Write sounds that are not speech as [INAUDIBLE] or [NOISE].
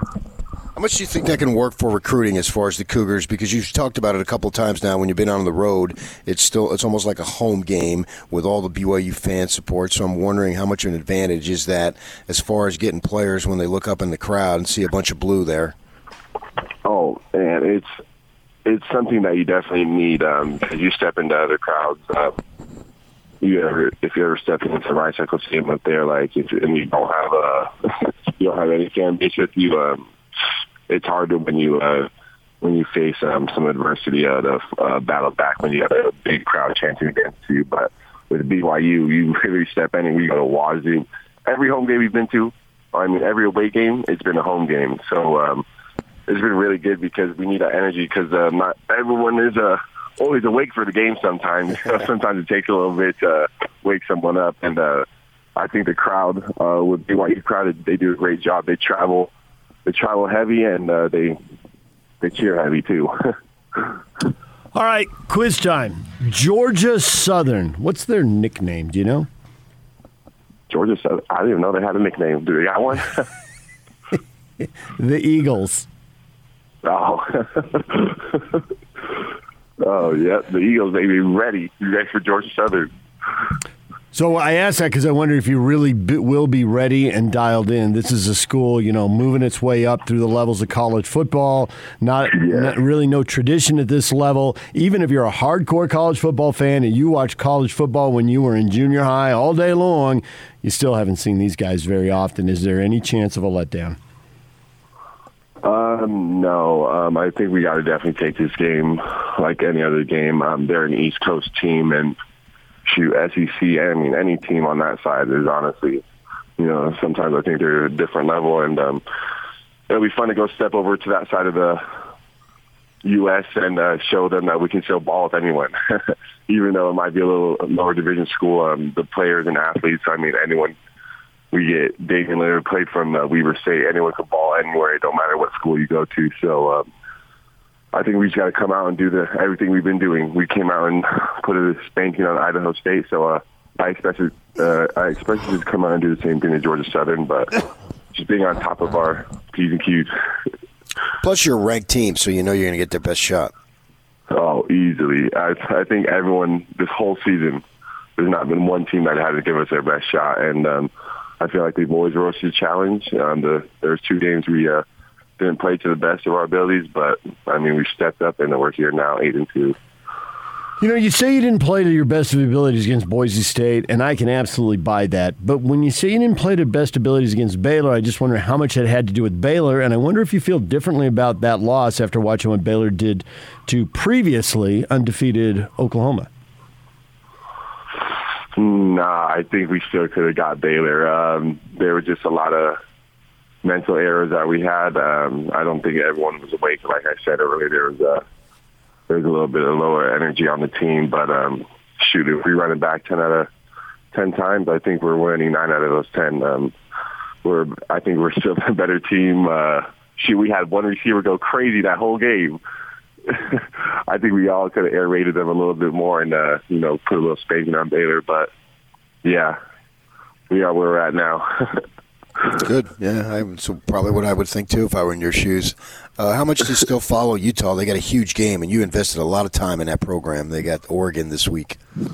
How much do you think that can work for recruiting as far as the Cougars? Because you've talked about it a couple times now. When you've been on the road, it's still it's almost like a home game with all the BYU fan support. So I'm wondering how much of an advantage is that as far as getting players when they look up in the crowd and see a bunch of blue there. Oh, and it's it's something that you definitely need um, as you step into other crowds. Uh, you ever if you ever step into Stadium up there, like if and you don't have a [LAUGHS] you don't have any fan base with you, um, it's hard to when you uh, when you face um, some adversity uh, to uh, battle back when you have a big crowd chanting against you. But with BYU, you [LAUGHS] really step in and we go to Wazzu. Every home game we've been to, I mean every away game, it's been a home game. So um, it's been really good because we need that energy because uh, not everyone is uh, always awake for the game. Sometimes, [LAUGHS] sometimes it takes a little bit to wake someone up, and uh, I think the crowd uh, with BYU crowd, they do a great job. They travel, they travel heavy, and uh, they they cheer heavy too. [LAUGHS] All right, quiz time. Georgia Southern. What's their nickname? Do you know? Georgia Southern. I didn't even know they had a nickname. Do they got one? [LAUGHS] the Eagles. Oh. Oh, yeah. The Eagles, they be ready. Ready for Georgia Southern. So I asked that because I wonder if you really be, will be ready and dialed in. This is a school, you know, moving its way up through the levels of college football. Not, Yeah. not really no tradition at this level. Even if you're a hardcore college football fan and you watch college football when you were in junior high all day long, you still haven't seen these guys very often. Is there any chance of a letdown? Um, no, um, I think we got to definitely take this game like any other game. Um, they're an East Coast team, and shoot, SEC. I mean, any team on that side is honestly, you know, sometimes I think they're a different level, and um, it'll be fun to go step over to that side of the U.S. and uh, show them that we can still ball with anyone. [LAUGHS] Even though it might be a little lower division school, um, the players and athletes, I mean, anyone. We get Damian Lillard played from uh, Weber State. Anyone can ball anywhere. It don't matter what school you go to. So um, I think we just got to come out and do the everything we've been doing. We came out and put a spanking on Idaho State. So uh, I expected uh, I expected to come out and do the same thing to Georgia Southern, but just being on top of our p's and q's. Plus, you're a ranked team, so you know you're going to get their best shot. Oh, easily. I, I think everyone this whole season, there's not been one team that had to give us their best shot, and um, I feel like they've always rose to the challenge. Um, the, there's two games we uh, didn't play to the best of our abilities, but I mean we stepped up and we're here now, eight and two. You know, you say you didn't play to your best of abilities against Boise State, and I can absolutely buy that. But when you say you didn't play to best abilities against Baylor, I just wonder how much it had to do with Baylor, and I wonder if you feel differently about that loss after watching what Baylor did to previously undefeated Oklahoma. Nah, I think we still could have got Baylor. Um, there were just a lot of mental errors that we had. Um, I don't think everyone was awake. Like I said earlier, there was a there was a little bit of lower energy on the team. But um, shoot, if we run it back ten out of ten times, I think we're winning nine out of those ten. Um, we're I think we're still [LAUGHS] a better team. Uh, shoot, we had one receiver go crazy that whole game. [LAUGHS] I think we all could have air raided them a little bit more and uh, you know put a little spanking on Baylor. But yeah, we are where we're at now. [LAUGHS] Good. Yeah, I, so probably what I would think too if I were in your shoes. Uh, how much do you still follow Utah? They got a huge game, and you invested a lot of time in that program. They got Oregon this week.